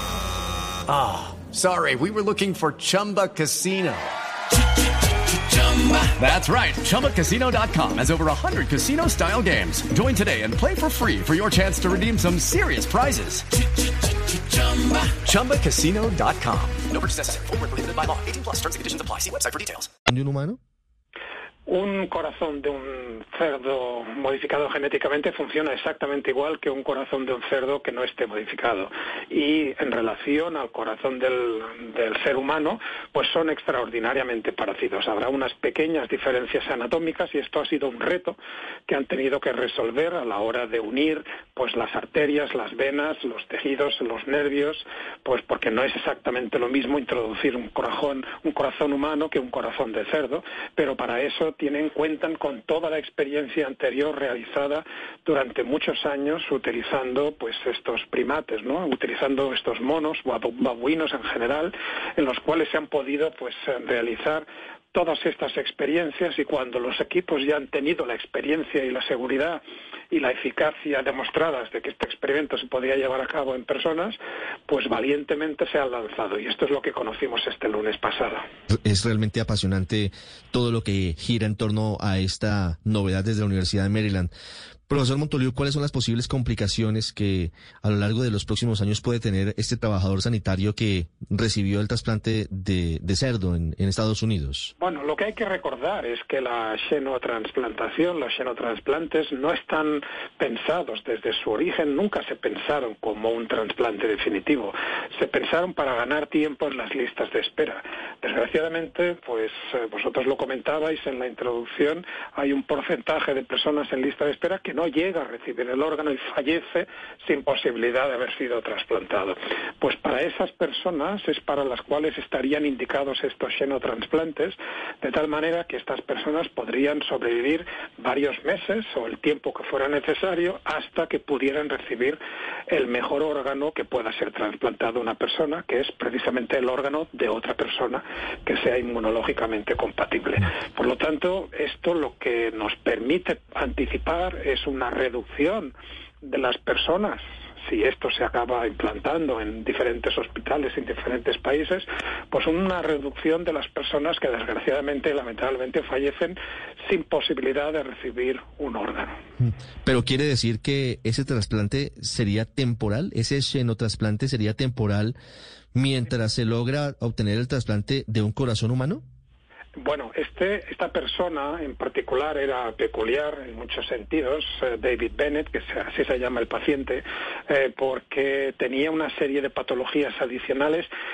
Sorry, we were looking for Chumba Casino. That's right. ChumbaCasino.com has over 100 casino style games. Join today and play for free for your chance to redeem some serious prizes. ChumbaCasino.com. No purchase necessary. Void where prohibited by law. 18 plus terms and conditions apply. See website for details. de un humano? Un corazón de un cerdo modificado genéticamente funciona exactamente igual que un corazón de un cerdo que no esté modificado. Y en relación al corazón del, ser humano, pues son extraordinariamente parecidos. Habrá unas pequeñas diferencias anatómicas y esto ha sido un reto que han tenido que resolver a la hora de unir pues las arterias, las venas, los tejidos, los nervios, pues porque no es exactamente lo mismo introducir un corazón, un corazón humano que un corazón de cerdo, pero para eso tienen, cuentan con toda la experiencia anterior realizada durante muchos años utilizando pues estos primates, ¿no? utilizando estos monos, babu- babuinos en general, en los cuales se han podido pues eh, realizar todas estas experiencias y cuando los equipos ya han tenido la experiencia y la seguridad y la eficacia demostradas de que este experimento se podía llevar a cabo en personas, pues valientemente se han lanzado y esto es lo que conocimos este lunes pasado. Es realmente apasionante todo lo que gira en torno a esta novedad desde la Universidad de Maryland. Profesor Montoliu, ¿cuáles son las posibles complicaciones que a lo largo de los próximos años puede tener este trabajador sanitario que recibió el trasplante de, de cerdo en, en Estados Unidos? Bueno, lo que hay que recordar es que la xenotransplantación, los xenotransplantes no están pensados desde su origen, nunca se pensaron como un trasplante definitivo. Se pensaron para ganar tiempo en las listas de espera. Desgraciadamente, pues eh, vosotros lo comentabais en la introducción, hay un porcentaje de personas en lista de espera que no llega a recibir el órgano y fallece sin posibilidad de haber sido trasplantado. Pues para esas personas es para las cuales estarían indicados estos xenotransplantes, de tal manera que estas personas podrían sobrevivir varios meses o el tiempo que fuera necesario hasta que pudieran recibir el mejor órgano que pueda ser trasplantado a una persona, que es precisamente el órgano de otra persona que sea inmunológicamente compatible. Por lo tanto, esto lo que nos permite anticipar es una reducción de las personas si esto se acaba implantando en diferentes hospitales en diferentes países, pues una reducción de las personas que desgraciadamente y lamentablemente fallecen sin posibilidad de recibir un órgano. Pero quiere decir que ese trasplante sería temporal, ese xenotrasplante sería temporal mientras se logra obtener el trasplante de un corazón humano? Bueno, este, esta persona en particular era peculiar en muchos sentidos, eh, David Bennett, que se- así se llama el paciente, eh, porque tenía una serie de patologías adicionales